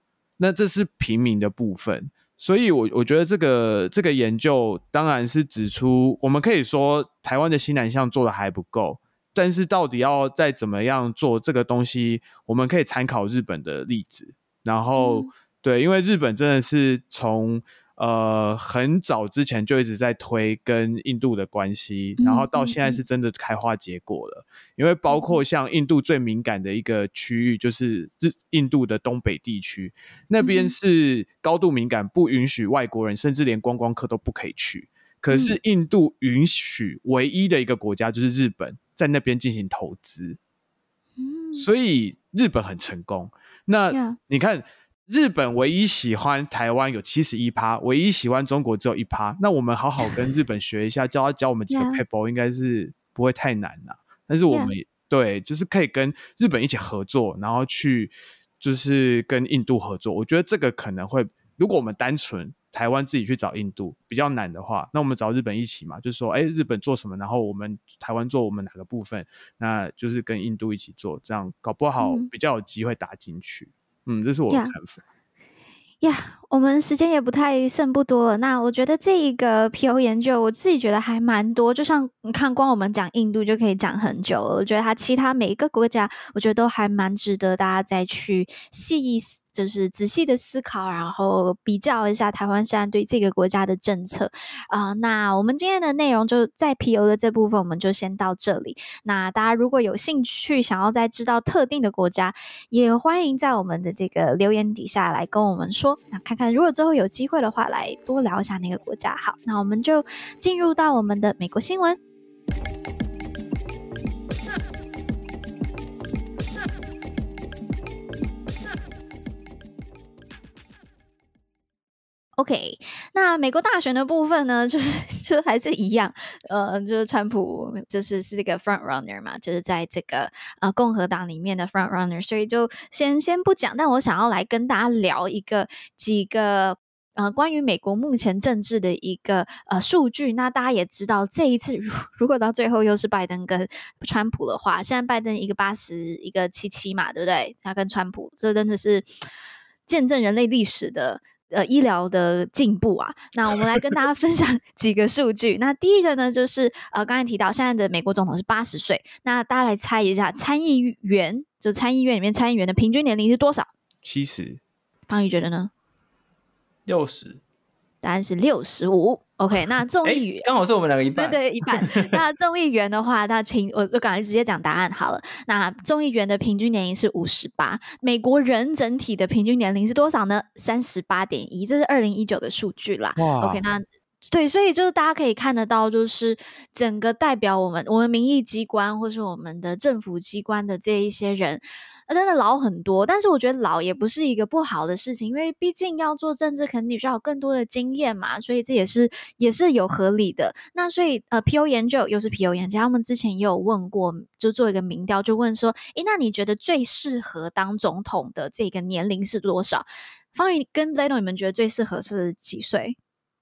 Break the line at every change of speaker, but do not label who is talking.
那这是平民的部分，所以我我觉得这个这个研究当然是指出，我们可以说台湾的新南向做的还不够，但是到底要再怎么样做这个东西，我们可以参考日本的例子。然后，嗯、对，因为日本真的是从呃很早之前就一直在推跟印度的关系，然后到现在是真的开花结果了。因为包括像印度最敏感的一个区域，就是日印度的东北地区，那边是高度敏感，不允许外国人，甚至连观光客都不可以去。可是印度允许唯一的一个国家就是日本在那边进行投资，嗯，所以日本很成功。那你看，日本唯一喜欢台湾有七十一趴，唯一喜欢中国只有一趴。那我们好好跟日本学一下，教他教我们几个撇步，应该是不会太难啦。但是我们对，就是可以跟日本一起合作，然后去就是跟印度合作。我觉得这个可能会，如果我们单纯。台湾自己去找印度比较难的话，那我们找日本一起嘛，就是说，哎，日本做什么，然后我们台湾做我们哪个部分，那就是跟印度一起做，这样搞不好比较有机会打进去。嗯，嗯，这是我的看法。
呀，yeah, 我们时间也不太剩不多了。那我觉得这一个 PO 研究，我自己觉得还蛮多。就像你看，光我们讲印度就可以讲很久了。我觉得它其他每一个国家，我觉得都还蛮值得大家再去细一思。就是仔细的思考，然后比较一下台湾现在对这个国家的政策啊、那我们今天的内容就在 PO 的这部分，我们就先到这里。那大家如果有兴趣想要再知道特定的国家，也欢迎在我们的这个留言底下来跟我们说，那看看如果之后有机会的话，来多聊一下那个国家。好，那我们就进入到我们的美国新闻。OK，那美国大选的部分呢，就是 就还是一样，呃，就是川普就是是这个 front runner 嘛，就是在这个呃共和党里面的 front runner，所以就先先不讲。但我想要来跟大家聊一个几个呃关于美国目前政治的一个呃数据。那大家也知道，这一次如 如果到最后又是拜登跟川普的话，现在拜登一个八十，一个七七嘛，对不对？他跟川普，这真的是见证人类历史的。呃，医疗的进步啊，那我们来跟大家分享 几个数据。那第一个呢，就是呃，刚才提到现在的美国总统是八十岁，那大家来猜一下，参议员就参议院里面参议员的平均年龄是多少？
七十。
方宇觉得呢？
六十。
答案是六十五。OK，那众议员
刚好是我们两个一半，
对对，一半。那众议员的话，那平我就赶快直接讲答案好了。那众议员的平均年龄是五十八，美国人整体的平均年龄是多少呢？三十八点一，这是二零一九的数据啦。OK，那对，所以就是大家可以看得到，就是整个代表我们我们民意机关或是我们的政府机关的这一些人。真的老很多，但是我觉得老也不是一个不好的事情，因为毕竟要做政治，肯定需要有更多的经验嘛，所以这也是也是有合理的。那所以呃，PO 研究又是 PO 研究，他们之前也有问过，就做一个民调，就问说，诶，那你觉得最适合当总统的这个年龄是多少？方宇跟 Leno，你们觉得最适合是几岁？